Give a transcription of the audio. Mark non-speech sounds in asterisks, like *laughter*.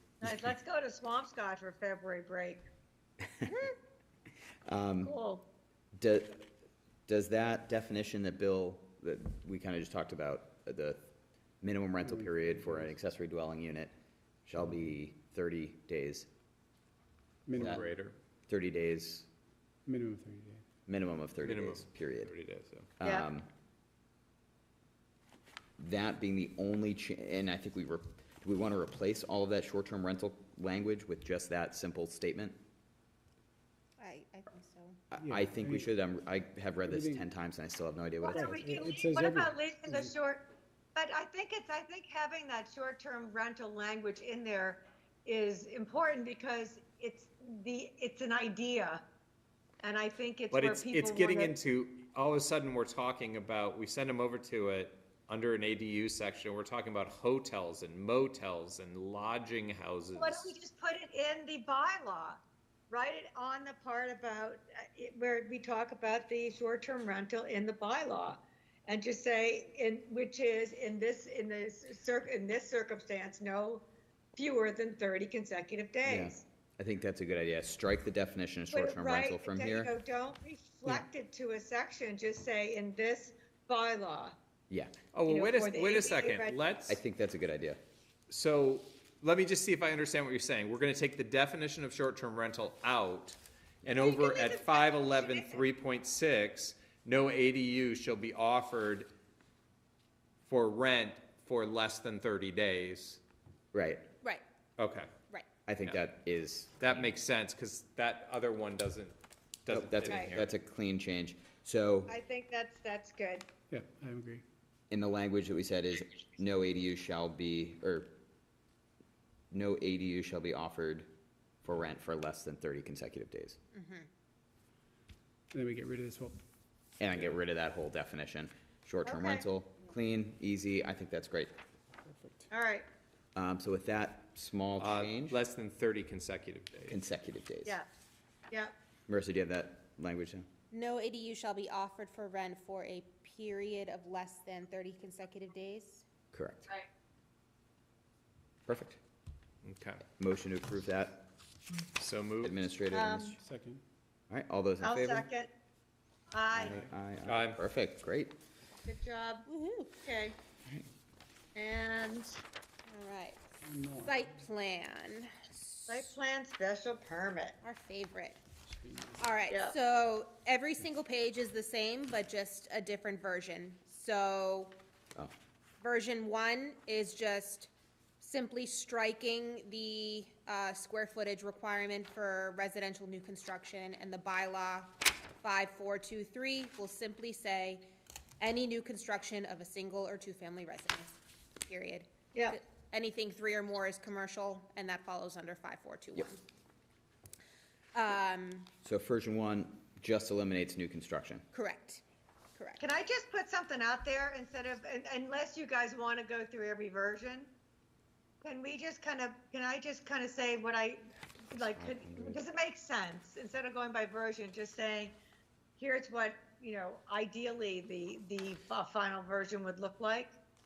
Let's- Let's go to Swampscott for February *laughs* break. Um, Cool. Do- Does that definition that Bill, that we kind of just talked about, uh, the minimum rental period for an accessory dwelling unit shall be thirty days, Minimum Yeah. rate or thirty days, Minimum thirty days. minimum of thirty minimum days, period. Thirty days, yeah. Yeah. Um, That being the only cha, and I think we were, do we want to replace all of that short-term rental language with just that simple statement? I, I think so. I- Yeah, I think we I- should, um, I have read this ten Everything- times and I still have no idea what What it are says. we It- it doing? says What about everything. leaving the short, but I think it's, I think having that short-term rental language in there is important because it's the, it's an idea. And I think it's where But people it's, it's getting wanna- into, all of a sudden, we're talking about, we send them over to it, under an ADU section, we're talking about hotels and motels and lodging houses. Why don't we just put it in the bylaw? Write it on the part about, uh, it- where we talk about the short-term rental in the bylaw. And just say, in, which is in this, in this cir, in this circumstance, no fewer than thirty consecutive days. I think that's a good idea. Strike the definition of Put it short-term rental right- from you here. know, Don't reflect it to a section, just say in this bylaw. Yeah, Oh, well, you know, wait a, for the wait a ADU second, reg- let's, I think that's a good idea. so, let me just see if I understand what you're saying. We're gonna take the definition of short-term rental out, and over it at is a- five eleven three point six, no ADU shall be offered for rent for less than thirty days. Right, Right, Okay. right. I think that is, That makes sense, because that other one doesn't, doesn't that's, fit a- in here. that's a clean change. So I think that's, that's good. Yeah, I agree. in the language that we said is, no ADU shall be, or no ADU shall be offered for rent for less than thirty consecutive days. Then we get rid of this whole, And I get rid of that whole definition. Short-term Okay. rental, clean, easy, I think that's great. All right, Um, so with that small Uh, change, Less than thirty consecutive days. consecutive days. yeah, yeah. Marissa, do you have that language now? No ADU shall be offered for rent for a period of less than thirty consecutive days. Correct. Right. Perfect. Okay, Motion to approve that, so move. administrative. Um, administ- second. All right, all those in I'll favor? second. Aye, Aye, Aye. aye. Perfect, great. good job. Woo-hoo. Okay. And All right. No. Site plan, site plan special permit. our favorite. All right, Yeah. so every single page is the same, but just a different version. So Oh, version one is just simply striking the uh, square footage requirement for residential new construction, and the bylaw 5423 will simply say, any new construction of a single or two-family residence, period. Yeah. Anything three or more is commercial, and that follows under 5421. Um, So version one just eliminates new construction. correct, correct. Can I just put something out there instead of, un- unless you guys want to go through every version? Can we just kind of, can I just kind of say what I, like, could- does it make sense? Instead of going by version, just saying, here's what, you know, ideally the, the fi- final version would look like?